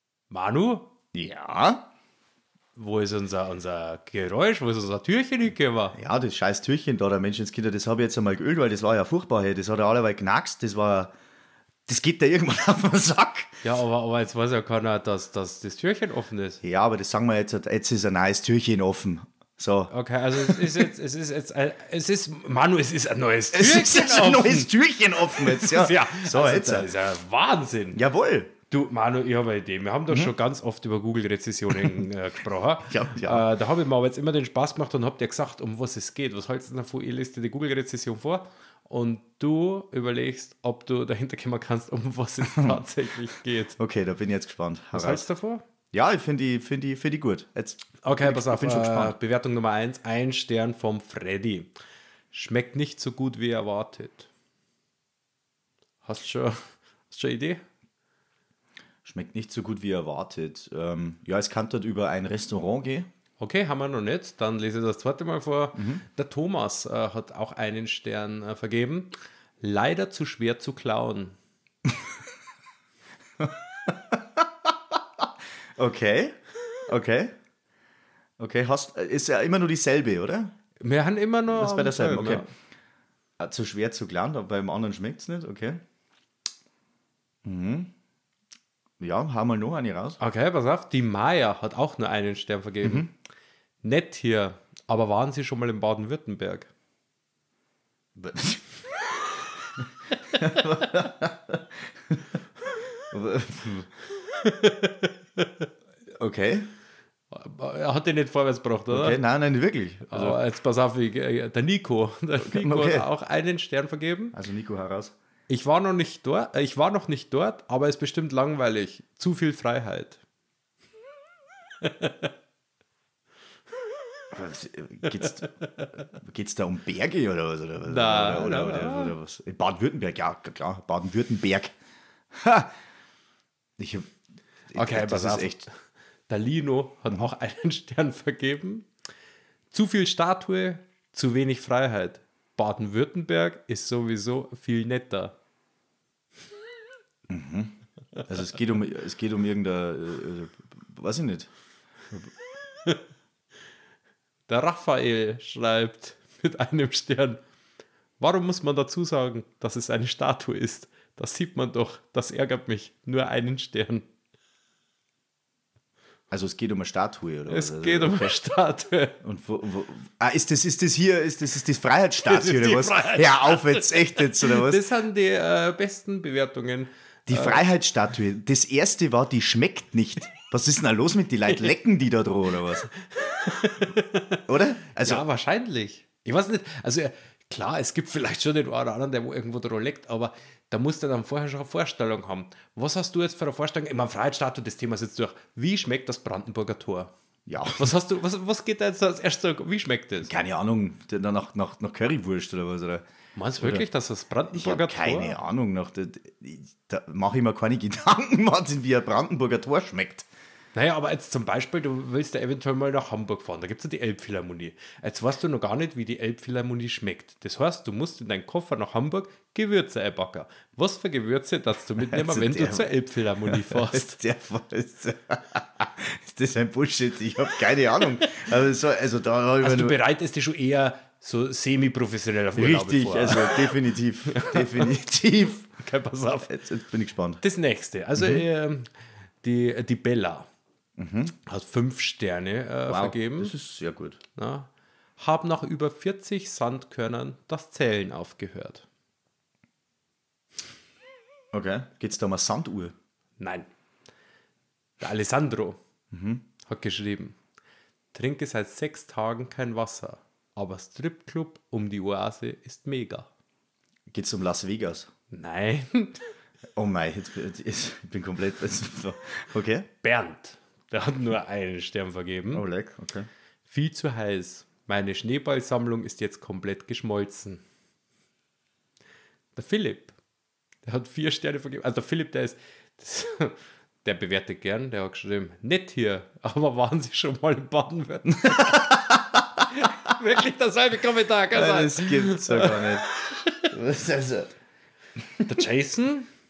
Manu, Ja. wo ist unser, unser Geräusch? Wo ist unser Türchen hingekommen? Ja, das scheiß Türchen da, der Menschenskinder, das habe ich jetzt einmal geölt, weil das war ja furchtbar. Hey. Das hat ja allerweil knackst, das war. Das geht da irgendwann auf den Sack. Ja, aber, aber jetzt weiß ja keiner, dass, dass das Türchen offen ist. Ja, aber das sagen wir jetzt, jetzt ist ein neues Türchen offen. So. Okay, also es ist jetzt, es ist jetzt, ein, es ist, Manu, es ist ein neues Es Türchen ist jetzt ein offen. neues Türchen offen jetzt, ja. Ja, so, also jetzt. äh, Das ist ja Mhm. Wahnsinn. Jawohl. Du, Manu, ich habe eine Idee. Wir haben doch schon ganz oft über Google-Rezessionen äh, gesprochen. Ja, ja. Äh, da habe ich mir aber jetzt immer den Spaß gemacht und habe dir gesagt, um was es geht. Was hältst du denn davon? Ich lese dir die Google-Rezession vor und du überlegst, ob du dahinter kommen kannst, um was es tatsächlich geht. Okay, da bin ich jetzt gespannt. Was hältst du davon? Ja, ich finde die, find die, find die gut. Jetzt, Okay, pass auf. bin schon äh, gespannt. Bewertung Nummer 1, ein Stern vom Freddy. Schmeckt nicht so gut wie erwartet. Hast schon, hast schon eine Idee? schmeckt nicht so gut wie erwartet. Ähm, ja, es kann dort über ein Restaurant gehen. Okay, haben wir noch nicht. Dann lese ich das zweite Mal vor. Mhm. Der Thomas äh, hat auch einen Stern äh, vergeben. Leider zu schwer zu klauen. Okay. Okay. Okay, hast, ist ja immer nur dieselbe, oder? Wir haben immer noch. Das bei derselben, am selben, okay. Ah, Zu schwer zu klein, aber beim anderen schmeckt es nicht, okay. Mhm. Ja, haben wir noch eine raus. ja. Okay, pass auf. Die Maya hat auch nur einen Stern vergeben. Mhm. Nett hier, aber waren Sie schon mal in Baden-Württemberg? okay. Äh, Er hat den nicht vorwärts gebracht, oder? okay. Nein, nein, wirklich. Also, Aber Oh, jetzt pass auf, ich, äh, der Nico, der Nico okay. hat auch einen Stern vergeben. also Nico, heraus. Ich war noch nicht dort, äh, ich war noch nicht dort, aber ist bestimmt langweilig. Zu viel Freiheit. Geht's, geht's da um Berge oder was? Oder, was? Na, oder, oder, na, oder, na. oder was? In Baden-Württemberg, ja, klar. Baden-Württemberg. Ha! Ich, hab- Okay, das pass auf. ist echt. Der Lino hat auch einen Stern vergeben. Zu viel Statue, zu wenig Freiheit. Baden-Württemberg ist sowieso viel netter. Also es geht um, es geht um irgendein, äh, äh, weiß ich nicht. Der Raphael schreibt mit einem Stern. Warum muss man dazu sagen, dass es eine Statue ist? Das sieht man doch, das ärgert mich. Nur einen Stern. Also es geht um eine Statue oder was? Es Also- geht um eine Statue. Und wo, wo, ah, ist das, ist das hier, ist das, ist das Freiheitsstatue Das ist die oder was? Freiheitsstatue. Ja, auf jetzt, echt jetzt oder was? Das sind die äh, besten Bewertungen. die Freiheitsstatue, das erste war, die schmeckt nicht. Was ist denn da los mit die Leuten? Lecken die da drauf oder was? Oder? Also, Ja, wahrscheinlich. Ich weiß nicht. Also äh, klar, es gibt vielleicht schon den einen oder anderen, der wo irgendwo dran leckt, aber da musst du dann vorher schon eine Vorstellung haben. Was hast du jetzt für eine Vorstellung? Ich meine, Freiheitsstatue, das Thema ist jetzt durch. Wie schmeckt das Brandenburger Tor? ja, Was hast du, was, was geht da jetzt als erstes? Wie schmeckt das? keine Ahnung, dann nach, nach, nach Currywurst oder was? Oder? Meinst du wirklich, dass das Ich habe Brandenburger keine Tor? Ahnung, nach, der- da mache ich mir keine Gedanken, Martin, wie ein Brandenburger Tor schmeckt. Naja, aber jetzt zum Beispiel, du willst ja eventuell mal nach Hamburg fahren, da gibt es ja die Elbphilharmonie. Jetzt weißt du noch gar nicht, wie die Elbphilharmonie schmeckt. Das heißt, du musst in deinen Koffer nach Hamburg Gewürze einpacken. Was für Gewürze darfst du mitnehmen, Also wenn du der- zur Elbphilharmonie fährst? Ist, der, ist, ist das ein Bullshit? Ich habe keine Ahnung. Also, so- also da hab ich mir Also du nur- bereitest dich schon eher so semi-professionell auf Urlaube Richtig, vor. also definitiv. definitiv. Okay, pass auf. Jetzt, jetzt bin ich gespannt. Das nächste, also Mhm. ähm, die, die Bella hat fünf Sterne äh, vergeben. Das ist sehr gut. Na, hab nach über 40 Sandkörnern das Zählen aufgehört. Okay. Geht es da um eine Sanduhr? Nein. Der Alessandro hat geschrieben: Trinke seit sechs Tagen kein Wasser, aber Stripclub um die Oase ist mega. Geht es um Las Vegas? Nein. Oh mein, jetzt, jetzt, jetzt, ich bin komplett. Okay. Bernd, der hat nur einen Stern vergeben. Oh, leck. Okay. Viel zu heiß. Meine Schneeballsammlung ist jetzt komplett geschmolzen. Der Philipp, der hat vier Sterne vergeben. Also der Philipp, der ist, das, der bewertet gern, der hat geschrieben, nett hier, aber waren Sie schon mal in Baden-Württemberg? Wirklich derselbe Kommentar. Kann sein. Das gibt's ja gar nicht. Was ist das? Der Jason